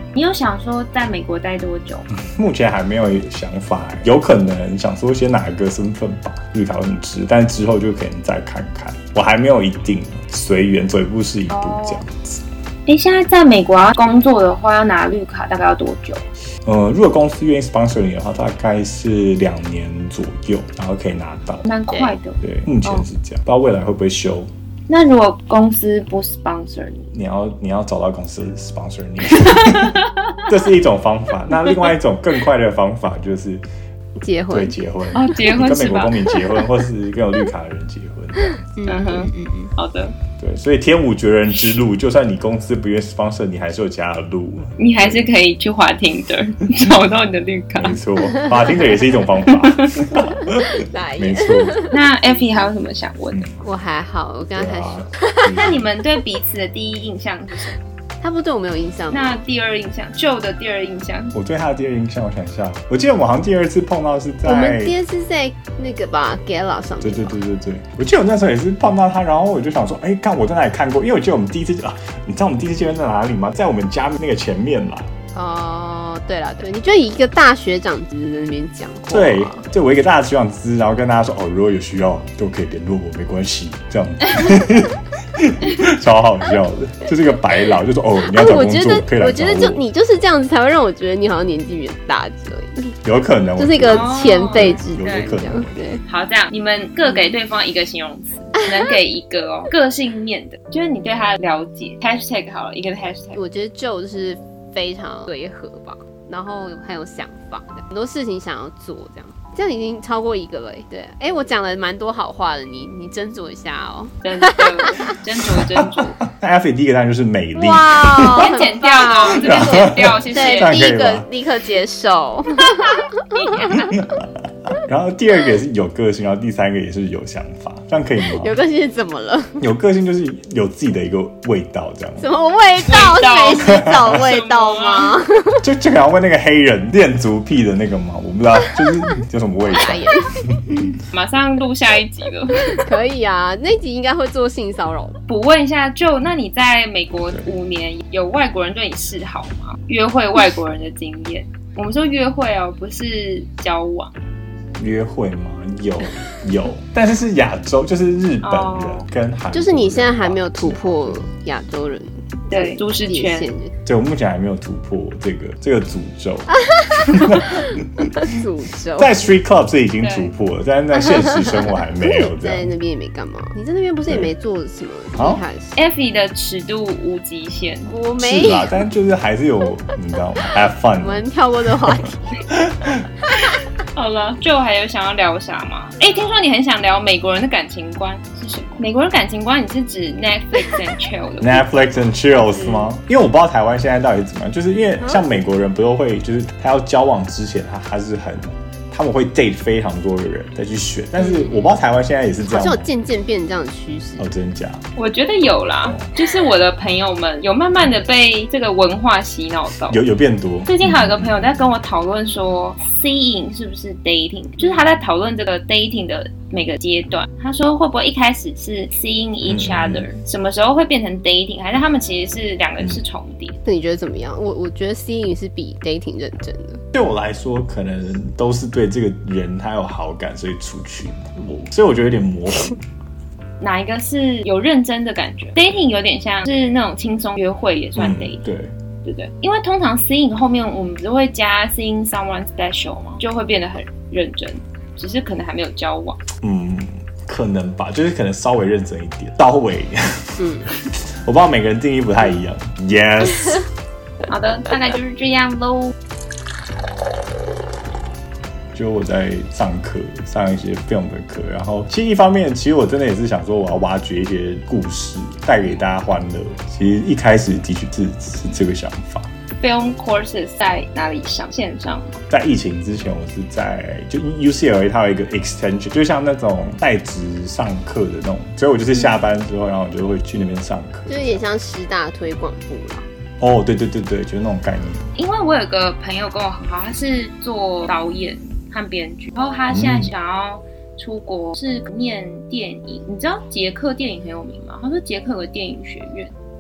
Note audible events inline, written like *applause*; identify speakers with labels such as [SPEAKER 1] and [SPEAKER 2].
[SPEAKER 1] 你有想说在美国待多久吗？
[SPEAKER 2] 目前还没有想法，有可能想说先拿一个身份吧，绿卡文职，但之后就可能再看看，我还没有一定，随缘，走一步是一步这样子。
[SPEAKER 1] 哎，现在在美国要工作的话，要拿绿卡大概要多久？哦
[SPEAKER 2] 呃，如果公司愿意 sponsor 你的话，大概是两年左右，然后可以拿到。
[SPEAKER 1] 蛮快的。
[SPEAKER 2] 对，目前是这样，不知道未来会不会修。
[SPEAKER 1] 那如果公司不 sponsor 你，
[SPEAKER 2] 你要你要找到公司 sponsor
[SPEAKER 1] *laughs*
[SPEAKER 2] 你，这是一种方法。那另外一种更快的方法就是对
[SPEAKER 3] 结婚，
[SPEAKER 2] 结婚
[SPEAKER 1] 哦结婚
[SPEAKER 2] 跟美
[SPEAKER 1] 是
[SPEAKER 2] 国
[SPEAKER 1] 吧
[SPEAKER 2] 公民结婚，或是跟有绿卡的人结婚。
[SPEAKER 3] 嗯
[SPEAKER 1] 嗯哼
[SPEAKER 3] 嗯嗯，
[SPEAKER 1] 好的，
[SPEAKER 2] 对，所以天无绝人之路，就算你公司不愿意 sponsor，你还是有其他的路。
[SPEAKER 1] 你还是可以去滑听的， *laughs* 找到你的绿卡。
[SPEAKER 2] 没
[SPEAKER 3] *laughs*
[SPEAKER 2] 错，法听的也是一种方法。
[SPEAKER 3] 嗯来，
[SPEAKER 2] 没错，
[SPEAKER 1] 那 Effie 还有什么想问的？
[SPEAKER 3] 我还好，我刚
[SPEAKER 2] 对
[SPEAKER 3] 才
[SPEAKER 2] 啊
[SPEAKER 3] 说，。
[SPEAKER 1] 那你们对彼此的第一印象是什么？
[SPEAKER 3] 他不对我没有印象吗，
[SPEAKER 1] 那第二印象，旧的第二印象，
[SPEAKER 2] 我对他的第二印象，我想一下，我记得我们好像第二次碰到是在
[SPEAKER 3] 我们第二次在那个吧 gala 上面，
[SPEAKER 2] 对对对对对，我记得我那时候也是碰到他，然后我就想说，哎，看我在哪里看过，因为我记得我们第一次啊，你知道我们第一次见面在哪里吗？在我们家那个前面啦。
[SPEAKER 3] 哦，对了，对，你就以一个大学长之在那边讲话，
[SPEAKER 2] 对，就我一个大的学长资，然后跟大家说，哦，如果有需要都可以联络我，没关系，这样 *laughs* 子。超好笑的，就是一个白老，就说哦，你要
[SPEAKER 3] 哎，
[SPEAKER 2] 找
[SPEAKER 3] 我
[SPEAKER 2] 工
[SPEAKER 3] 觉
[SPEAKER 2] 作
[SPEAKER 3] 得
[SPEAKER 2] 可以，来
[SPEAKER 3] 我
[SPEAKER 2] 找
[SPEAKER 3] 觉得就
[SPEAKER 2] 我，
[SPEAKER 3] 你就是这样子，才会让我觉得你好像年纪比较大之类的，
[SPEAKER 2] 有可能，
[SPEAKER 3] 就是一
[SPEAKER 2] 我
[SPEAKER 3] 个
[SPEAKER 1] 哦
[SPEAKER 3] 前辈之
[SPEAKER 2] 哦有
[SPEAKER 3] 间
[SPEAKER 2] 有可
[SPEAKER 3] 这样
[SPEAKER 2] 能，，
[SPEAKER 3] 对，
[SPEAKER 1] 好，这样你们各给对方一个形容词，只能给一个哦。个性面的，就是你对他的了解。Hashtag 好了，一个 Hashtag。
[SPEAKER 3] 我觉得就是非常随和吧，然后很有想法的，很多事情想要做这样。这样已经超过一个了欸，对。哎、我讲了蛮多好话的，你你斟酌一下哦。
[SPEAKER 1] 真的，斟酌斟酌，
[SPEAKER 2] 那 F 第一个当然就是美丽，
[SPEAKER 3] 哇哦
[SPEAKER 1] 先剪掉哦，这边剪
[SPEAKER 3] *laughs*
[SPEAKER 1] 掉，谢
[SPEAKER 2] 这
[SPEAKER 1] 谢。
[SPEAKER 3] 对，
[SPEAKER 2] 样
[SPEAKER 3] 第
[SPEAKER 2] 可以
[SPEAKER 3] 一个
[SPEAKER 2] 吧
[SPEAKER 3] 立刻接受。 *laughs*
[SPEAKER 2] 然后第二个也是有个性，然后第三个也是有想法，这样可以吗？
[SPEAKER 3] 有个是怎么了？
[SPEAKER 2] 有个性就是有自己的一个味道，这样。
[SPEAKER 3] 什么味道？
[SPEAKER 1] 味道
[SPEAKER 3] 水洗澡味道 *laughs* 吗？
[SPEAKER 2] 就就想要问那个黑人恋足癖的那个吗？我不知道，就是有什么味道。
[SPEAKER 3] *laughs* 哎呀
[SPEAKER 1] 马上录下一集了。
[SPEAKER 3] 可以啊，那集应该会做性骚扰吧。
[SPEAKER 1] 补问一下，就那你在美国五年，有外国人对你示好吗？约会外国人的经验，我们说约会哦，不是交往。
[SPEAKER 2] 约会吗？有
[SPEAKER 3] *laughs*
[SPEAKER 2] 有，但是是亚洲，就是日本人
[SPEAKER 1] 哦
[SPEAKER 2] 跟韩国人，
[SPEAKER 3] 就是你现在还没有突破亚洲人
[SPEAKER 1] 对，舒适
[SPEAKER 3] 界
[SPEAKER 1] 圈
[SPEAKER 3] 限，
[SPEAKER 2] 对我目前还没有突破这个这个诅咒，
[SPEAKER 3] 啊诅咒。
[SPEAKER 2] 在 Street Club 是已经突破了，但是在现实生活还没有这
[SPEAKER 3] *laughs* 在
[SPEAKER 2] 样。
[SPEAKER 3] 那边也没干嘛，你在那边不是也没做什么
[SPEAKER 2] 好
[SPEAKER 3] 厉害的事？
[SPEAKER 1] Effie 的尺度无极限，
[SPEAKER 3] 我没
[SPEAKER 2] 是
[SPEAKER 3] 有
[SPEAKER 2] 啦，，但就是还是有，你知道吗？Have
[SPEAKER 3] 我
[SPEAKER 2] fun，
[SPEAKER 3] 们跳过这个话题。
[SPEAKER 1] 好了，就还有想要聊啥吗？哎、听说你很想聊美国人的感情观是什么？美国人感情观，你是指 Netflix and chill
[SPEAKER 3] *laughs*
[SPEAKER 1] 的吗？
[SPEAKER 2] Netflix and chill 是
[SPEAKER 3] 嗯
[SPEAKER 2] 吗？因为我不知道台湾现在到底怎么样，就是因为像美国人不都会，就是他要交往之前，他他是很他们会 date 非常多的人再去选，但是我不知道台湾现在也是这
[SPEAKER 3] 好
[SPEAKER 2] 样
[SPEAKER 3] 像
[SPEAKER 2] 吗
[SPEAKER 3] 有。渐渐变这样的趋势
[SPEAKER 2] 哦，，真假？
[SPEAKER 1] 我觉得有啦，就是我的朋友们有慢慢的被这个文化洗脑到。
[SPEAKER 2] 有有变多？
[SPEAKER 1] 最近还有一个朋友在跟我讨论说，seeing 是不是 dating？就是他在讨论这个 dating 的每个阶段。他说会不会一开始是 seeing each other，、什么时候会变成 dating，还是他们其实是两个人是重叠？
[SPEAKER 3] 那你觉得怎么样？我我觉得 seeing 是比 dating 认真的。
[SPEAKER 2] 对我来说，可能都是对这个人他有好感，所以出去。我所以我觉得有点模
[SPEAKER 1] *laughs*
[SPEAKER 2] 糊。
[SPEAKER 1] 哪一个是有认真的感觉？dating 有点像是那种轻松约会也算
[SPEAKER 2] 嗯
[SPEAKER 1] dating，、
[SPEAKER 2] 对，
[SPEAKER 1] 对不对？因为通常 seeing 后面我们不是会加 seeing someone special 嘛，就会变得很认真，只是可能还没有交往。
[SPEAKER 2] 嗯，可能吧，就是可能稍微认真一点，到尾。
[SPEAKER 3] 嗯，
[SPEAKER 2] *laughs* 我不知道每个人定义不太一样。Yes，
[SPEAKER 1] *laughs* 好的，大概就是这样喽。
[SPEAKER 2] 就我在上课，上一些 film 的课，然后其实一方面，其实我真的也是想说，我要挖掘一些故事，带给大家欢乐。其实一开始的确是是这个想法。
[SPEAKER 1] Film courses 在哪里上？线上吗？
[SPEAKER 2] 在疫情之前，我是在就 UCLA 它有一个 extension，就像那种代职上课的那种，所以我就是下班之后，然后我就会去那边上课
[SPEAKER 3] 就。有点像师大推广部啦。
[SPEAKER 2] 哦，对对对对，就是那种概念。
[SPEAKER 1] 因为我有个朋友跟我很好，他是做导演和编剧，然后他现在想要出国是念电影。你知道捷克电影很有名吗？他说捷克有个电影学院，